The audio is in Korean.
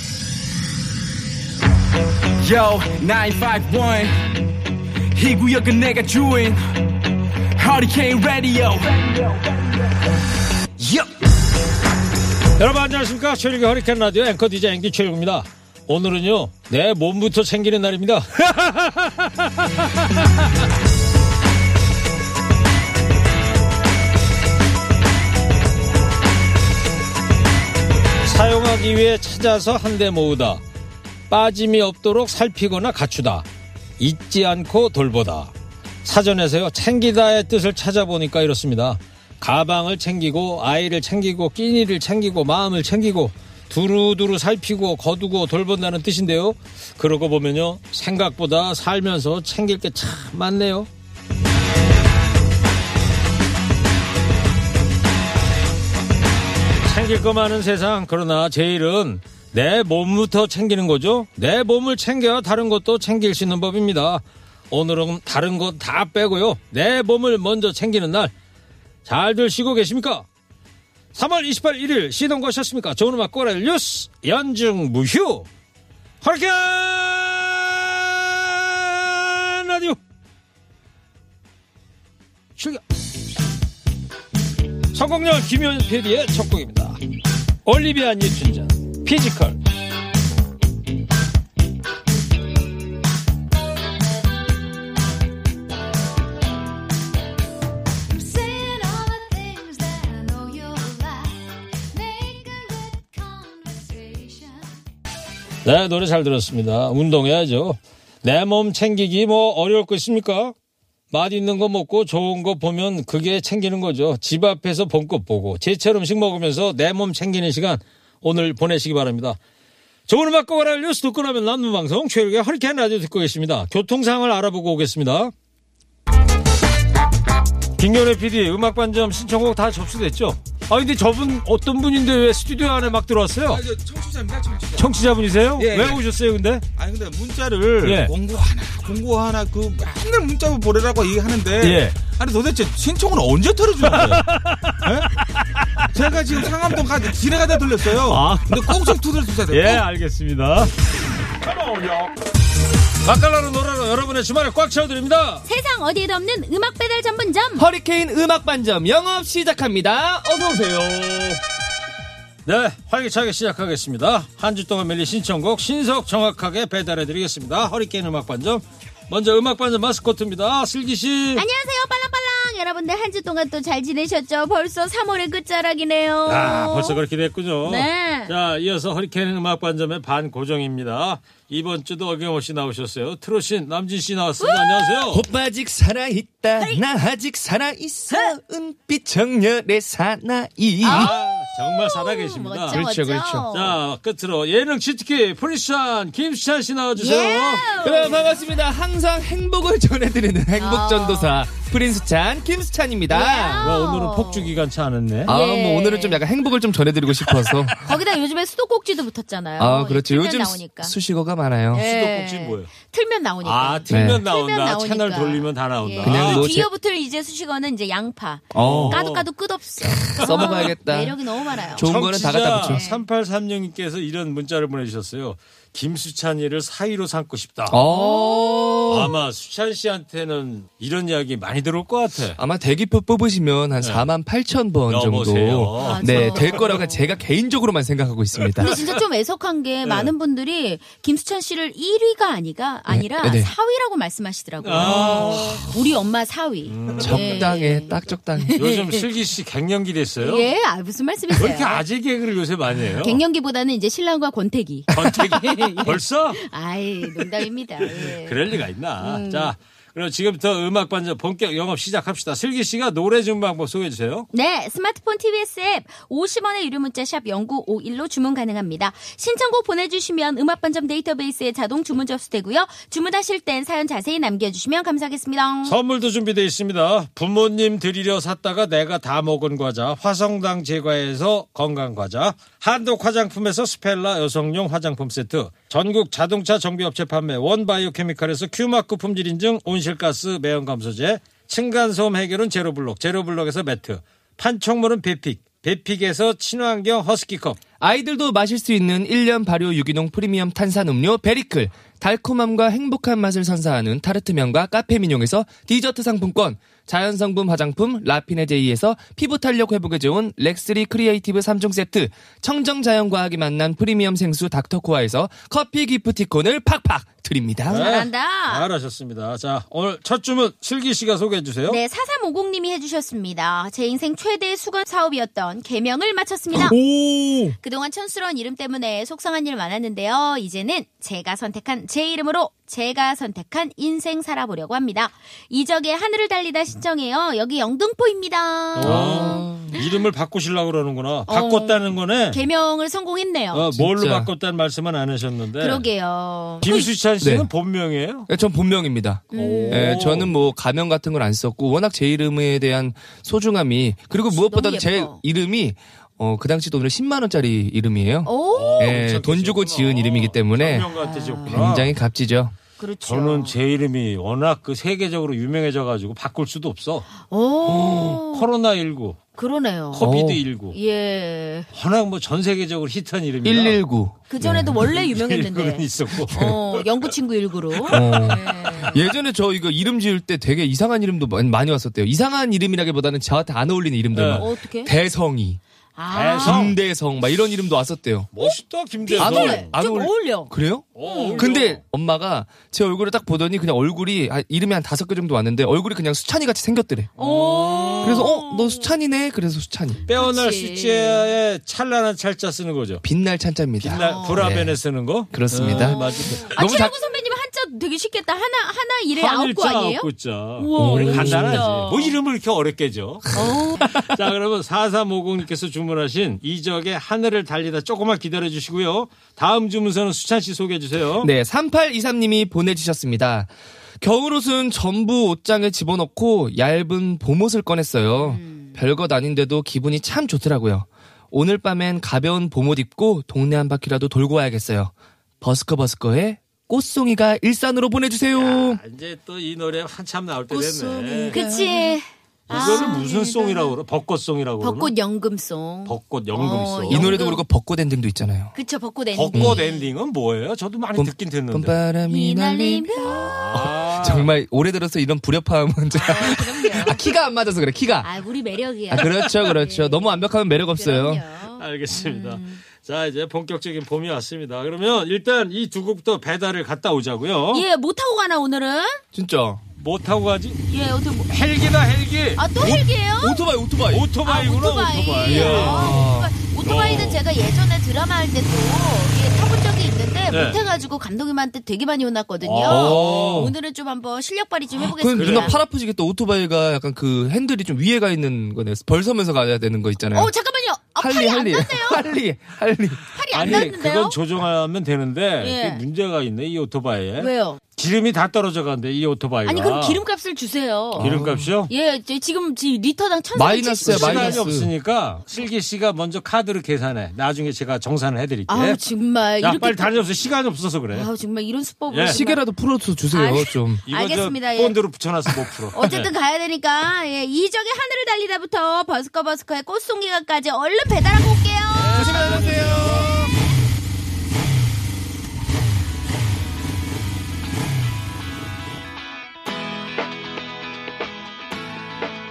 Yo, 951. 이 구역은 내가 주인. Hurricane Radio. Yup. 여러분 안녕하십니까 최일구 허리케인 라디오 앵커 DJ 앵디 최일구입니다 오늘은요 내 몸부터 챙기는 날입니다 사용하기 위해 찾아서 한 대 모으다 빠짐이 없도록 살피거나 갖추다 잊지 않고 돌보다 사전에서요 챙기다의 뜻을 찾아보니까 이렇습니다 가방을 챙기고 아이를 챙기고 끼니를 챙기고 마음을 챙기고 두루두루 살피고 거두고 돌본다는 뜻인데요 그러고 보면요 생각보다 살면서 챙길 게 참 많네요 챙길 거 많은 세상 그러나 제일은 내 몸부터 챙기는 거죠 내 몸을 챙겨야 다른 것도 챙길 수 있는 법입니다 오늘은 다른 것 다 빼고요 내 몸을 먼저 챙기는 날 잘들 쉬고 계십니까 3월 28일 일일 시동 거셨습니까 좋은 음악 꼬라 뉴스 연중 무휴 허리케인 라디오 출격 성공열 김현 PD의 첫 곡입니다. 올리비아 뉴튼전 피지컬 I'm saying all the things that I know you'll like. Naked with conversation. 네 노래 잘 들었습니다. 운동해야죠. 내 몸 챙기기 뭐 어려울 거 있습니까? 맛있는 거 먹고 좋은 거 보면 그게 챙기는 거죠. 집 앞에서 봄꽃 보고 제철 음식 먹으면서 내 몸 챙기는 시간 오늘 보내시기 바랍니다. 좋은 음악 꺼라 뉴스 듣고 나면 남는 방송 최일의 허리케인 라디오 듣고 계십니다. 교통 상황을 알아보고 오겠습니다. 김경래 PD 음악 반점 신청곡 다 접수됐죠? 아 근데 저분 어떤 분인데 왜 스튜디오 안에 막 들어왔어요? 아, 저 청취자입니다, 청취자. 청취자분이세요? 예, 왜 예. 오셨어요 근데? 아니 근데 문자를 예. 공고 하나, 공고 하나 그 맨날 문자로 보내라고 얘기하는데 예. 아니 도대체 신청은 언제 털어주는 거예요? 예? 제가 지금 상암동까지 지뢰가다 들렸어요. 아. 근데 꼭좀 두드려주셔야 돼요. 예, 알겠습니다. 맛깔나는 노래로 여러분의 주말을 꽉 채워드립니다. 세상 어디에도 없는 음악 배달 전문점 허리케인 음악 반점 영업 시작합니다. 어서 오세요. 네, 활기차게 시작하겠습니다. 한 주 동안 밀린 신청곡 신속 정확하게 배달해드리겠습니다. 허리케인 음악반점. 먼저 음악반점 마스코트입니다. 슬기씨. 안녕하세요 빨랑빨랑 여러분들 한 주 동안 또 잘 지내셨죠 벌써 3월의 끝자락이네요 아, 벌써 그렇게 됐군요. 네. 자, 이어서 허리케인 음악반점의 반고정입니다. 이번 주도 어김없이 나오셨어요. 트로신 남진씨 나왔습니다. 안녕하세요. 오빠 아직 살아있다. 나 아직 살아있어. 은빛 정열의 사나이. 아, 정말 살아계십니다. 멋져 그렇죠, 멋져 그렇죠. 어. 자, 끝으로 예능 치트키 프리시안 김시찬 씨 나와주세요. 예! 그럼 네, 반갑습니다. 항상 행복을 전해드리는 행복 전도사 프린스 찬 김수찬입니다. 와, 오늘은 폭주 기간차 안 했네. 아, 예. 뭐 오늘은 좀 약간 행복을 좀 전해드리고 싶어서. 거기다 요즘에 수도꼭지도 붙었잖아요 아, 어, 그렇죠. 틀면 요즘 나오니까 수식어가 많아요. 수도꼭지는 뭐예요? 틀면 나오니까 아, 틀면 네. 나온다. 틀면 네. 나오니까. 채널 돌리면 다 나온다. 예. 그냥 아, 뭐 제- 뒤에 붙을 이제 수식어는 이제 양파 어. 까도 까도 끝없어 써먹어야겠다. 매력이 너무 많아요 좋은 거는 다 갖다 붙여. 3836님께서 이런 문자를 보내주셨어요. 김수찬이를 사이로 삼고 싶다. 어. 아마 수찬 씨한테는 이런 이야기 많이 들어올 것 같아. 아마 대기표 뽑으시면 네. 한 4만 8천 번 정도. 여보세요. 네, 맞아. 될 거라고 제가 개인적으로만 생각하고 있습니다. 근데 진짜 좀 애석한 게 네. 많은 분들이 김수찬 씨를 1위가 아니가 아니라 네, 네. 4위라고 말씀하시더라고요. 아. 우리 엄마 4위. 음, 예. 적당해, 딱 적당해. 요즘 슬기 씨 갱년기 됐어요? 예, 아, 무슨 왜 이렇게 말씀이세요? 아재 개그를 요새 많이 해요? 갱년기보다는 예. 이제 신랑과 권태기. 권태기? 벌써? 아이, 농담입니다. 예. 그럴 리가 있나. 자, 그럼 지금부터 음악 반점 본격 영업 시작합시다. 슬기 씨가 노래 준비 방법 소개해 주세요. 네, 스마트폰 TBS 앱 50원의 유료 문자 샵 0951로 주문 가능합니다. 신청곡 보내주시면 음악반점 데이터베이스에 자동 주문 접수되고요. 주문하실 땐 사연 자세히 남겨주시면 감사하겠습니다. 선물도 준비되어 있습니다. 부모님 드리려 샀다가 내가 다 먹은 과자, 화성당 제과에서 건강 과자, 한독 화장품에서 스펠라 여성용 화장품 세트, 전국 자동차 정비업체 판매 원바이오 케미칼에서 큐마크 품질 인증, 온실가스 매연 감소제, 층간소음 해결은 제로블록, 제로블록에서 매트, 판촉물은 베픽, 베픽에서 친환경 허스키컵, 아이들도 마실 수 있는 1년 발효 유기농 프리미엄 탄산 음료 베리클, 달콤함과 행복한 맛을 선사하는 타르트면과 카페민용에서 디저트 상품권, 자연성분 화장품 라피네제이에서 피부 탄력 회복에 좋은 렉스리 크리에이티브 3종 세트, 청정 자연과학이 만난 프리미엄 생수 닥터코아에서 커피 기프티콘을 팍팍 드립니다. 잘한다. 네. 잘하셨습니다. 자, 오늘 첫 주문 슬기 씨가 소개해 주세요. 네, 4350님이 해주셨습니다. 제 인생 최대 수건 사업이었던 개명을 마쳤습니다. 오! 그동안 촌스러운 이름 때문에 속상한 일 많았는데요. 이제는 제가 선택한 제 이름으로 제가 선택한 인생 살아보려고 합니다. 이적의 하늘을 달리다 신청해요. 여기 영등포입니다. 아, 이름을 바꾸시려고 그러는구나. 바꿨다는 거네. 어. 개명을 성공했네요. 어, 네. 뭘로 진짜. 바꿨다는 말씀은 안 하셨는데. 그러게요. 김수찬 씨는 네. 본명이에요. 전 본명입니다. 음. 예, 저는 뭐 가명 같은 걸 안 썼고 워낙 제 이름에 대한 소중함이 그리고 무엇보다도 제 예뻐. 이름이 어, 그 당시 돈으로 10만 원짜리 이름이에요. 어, 오, 예, 돈 주고 지은 이름이기 때문에 본명한테 지었구나. 굉장히 값지죠. 그렇죠. 저는 제 이름이 워낙 그 세계적으로 유명해져가지고 바꿀 수도 없어. 오, 코로나19, 그러네요. 코비드19. 예. 워낙 뭐 전 세계적으로 히트한 이름이라. 119. 그 전에도 원래 네. 일군은 유명했는데. 있었고. 어, 영구 친구 일구로. 어. 예전에 저 이거 이름 지을 때 되게 이상한 이름도 많- 많이 왔었대요. 이상한 이름이라기보다는 저한테 안 어울리는 이름들만. 어, 어떡해? 대성이, 아, 김대성 막 이런 이름도 왔었대요. 멋있다, 김대성. 안 어울- 안 좀 어울- 어울려. 그래요? 어, 근데 엄마가 제 얼굴을 딱 보더니 그냥 얼굴이 한- 이름이 한 다섯 개 정도 왔는데 얼굴이 그냥 수찬이 같이 생겼더래. 그래서 어 너 수찬이네. 그래서 수찬이. 빼어날 그치. 수치에 찬란한 찰자 쓰는 거죠. 빛날 찬자입니다. 빛나 불화변에 쓰는 거? 네. 그렇습니다. 아, 맞아. 아, 너무 최 자- 구 선배님 한자 되게 쉽겠다. 하나, 하나 일에 네, 아홉 한일자 거 아니에요? 아홉구자. 우와, 우리 멋있다. 간단하지. 뭐 이름을 이렇게 어렵게 죠 자, 그러면 4350님께서 주문하신 이적의 하늘을 달리다 조금만 기다려 주시고요. 다음 주문서는 수찬 씨 소개해 주세요. 네, 3823님이 보내주셨습니다. 겨울옷은 전부 옷장에 집어넣고 얇은 봄옷을 꺼냈어요. 별것 아닌데도 기분이 참 좋더라고요. 오늘 밤엔 가벼운 봄옷 입고 동네 한 바퀴라도 돌고 와야겠어요. 버스커 버스커의 꽃송이가 일산으로 보내주세요. 아, 이제 또 이 노래 한참 나올 때 됐네. 그치. 아, 네. 이거는 무슨 송이라고 그러? 벚꽃송이라고 그러? 벚꽃 연금송. 벚꽃 연금송. 어, 이 노래도 연금. 그렇고 벚꽃 엔딩도 있잖아요. 그쵸, 벚꽃 엔딩. 벚꽃 엔딩은 뭐예요? 저도 많이 듣긴 듣는데. 봄바람이 날림. 아, 정말 오래 들어서 이런 불협화음은 제가 아, 키가 안 맞아서 그래 키가. 아, 우리 매력이야. 아, 그렇죠 그렇죠. 너무 완벽하면 매력 없어요. 그럼요. 알겠습니다. 네. 자, 이제 본격적인 봄이 왔습니다. 그러면 일단 이 두 곡부터 배달을 갔다 오자고요. 예, 못하고 가나, 오늘은? 진짜. 뭐 타고 가지? 예, 어떻게, 뭐- 헬기다 헬기. 아, 또 헬기예요? 오토바이 오토바이. 오토바이구나 아, 오토바이. 예. 아, 오토바이. 어. 오토바이는 제가 예전에 드라마 할 때도 이게 타본 적이 있는데 네. 못해가지고 감독님한테 되게 많이 혼났거든요. 아. 오늘은 좀 한번 실력 발휘 좀 아, 그럼 해보겠습니다. 누나 팔 아프시겠다. 오토바이가 약간 그 핸들이 좀 위에가 있는 거네. 벌서면서 가야 되는 거 있잖아요. 어 잠깐만요. 아, 팔이 안 났네요. 할리, 할리. 팔이 안 아니 났는데요. 그건 조정하면 되는데 예. 그게 문제가 있네 이 오토바이에. 왜요? 기름이 다 떨어져 간대 이 오토바이가. 어. 아니 그럼 기름값을 주세요. 네. 기름값이요? 그 예, 저 지금 지- 리터당 천 마이너스야, 시간이 마이너스. 없으니까 슬기 씨가 먼저 카드를 계산해. 나중에 제가 정산을 해드릴게. 아우 정말 예. 야 이렇게 빨리 다녀오세요. 시간이 없어서 그래. 아우 정말 이런 수법을 예. 정말. 시계라도 풀어서 주세요, 아니. 좀. 이거 알겠습니다, 저 예. 본드로 네. 붙여놔서 못 풀어. 어쨌든 가야 되니까 예, 이적의 하늘을 달리다부터 버스커 버스커의 꽃송이가까지 얼른 배달하고 올게요.